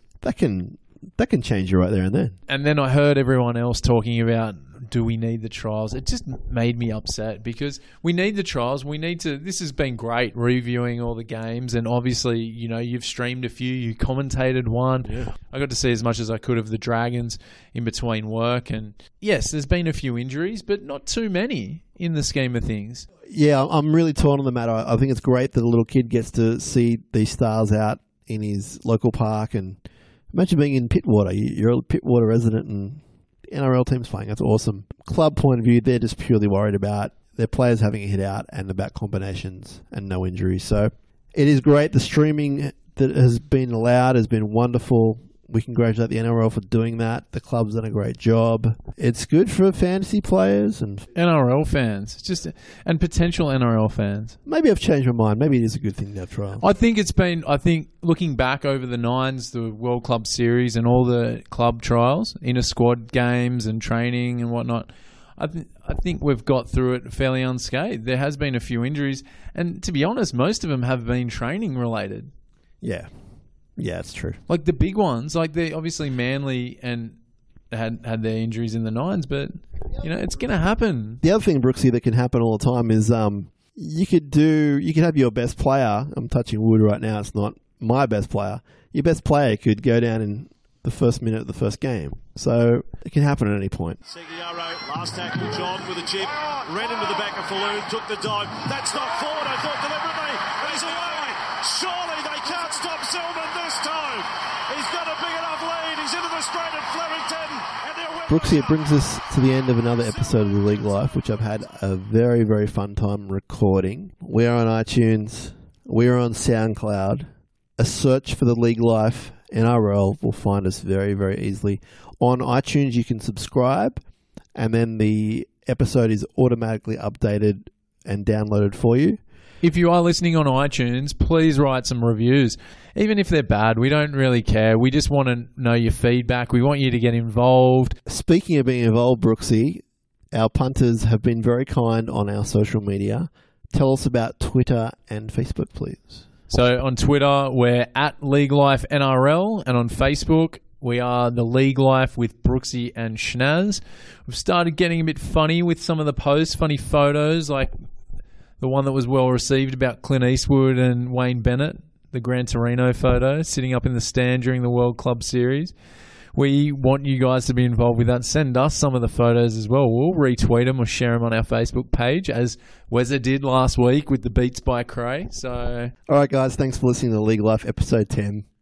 That can that can change you right there and then. And then I heard everyone else talking about do we need the trials? It just made me upset because we need the trials. We need to. This has been great reviewing all the games, and obviously, you know, you've streamed a few, you commentated one. Yeah. I got to see as much as I could of the Dragons in between work, and yes, there's been a few injuries, but not too many in the scheme of things. Yeah, I'm really torn on the matter. I think it's great that a little kid gets to see these stars out in his local park and imagine being in Pittwater. You- You're a Pittwater resident and NRL team's playing. That's awesome. Club point of view, they're just purely worried about their players having a hit out and the about combinations and no injuries. So it is great. The streaming that has been allowed has been wonderful. We congratulate the NRL for doing that. The club's done a great job. It's good for fantasy players, and NRL fans, just and potential NRL fans. maybe I've changed my mind. Maybe it is a good thing to have trials. I think it's been. I think looking back over the nines, the World Club Series, and all the club trials, inner squad games, and training and whatnot. I, th- I think we've got through it fairly unscathed. There has been a few injuries, and to be honest, most of them have been training related. Yeah. Yeah, it's true. Like the big ones, like they obviously Manly and had had their injuries in the nines, but you know it's going to happen. The other thing, Brookesy, that can happen all the time is um, you could do you could have your best player. I'm touching wood right now. It's not my best player. Your best player could go down in the first minute of the first game. So it can happen at any point. Seguiaro, last tackle, John with a chip, ran into the back of Falloon, took the dive. That's not forward, I thought deliberately. And he's away. Surely they can't stop Zillman this time. He's got a big enough lead. He's into the straight at Flemington. And they're well Brookesy, it brings us to the end of another episode of the League Life, which I've had a very, very fun time recording. We are on iTunes. We are on SoundCloud. A search for the League Life NRL will find us very, very easily. On iTunes, you can subscribe, and then the episode is automatically updated and downloaded for you. If you are listening on iTunes, please write some reviews. Even if they're bad, we don't really care. We just want to know your feedback. We want you to get involved. Speaking of being involved, Brookesy, our punters have been very kind on our social media. Tell us about Twitter and Facebook, please. So on Twitter, we're at League Life NRL, and on Facebook, we are the League Life with Brookesy and Schnaz. We've started getting a bit funny with some of the posts, funny photos, like the one that was well received about Clint Eastwood and Wayne Bennett, the Gran Torino photo, sitting up in the stand during the World Club Series. We want you guys to be involved with that. Send us some of the photos as well. We'll retweet them or share them on our Facebook page, as Wezza did last week with the Beats by Cray. So All right, guys, thanks for listening to League Life episode 10.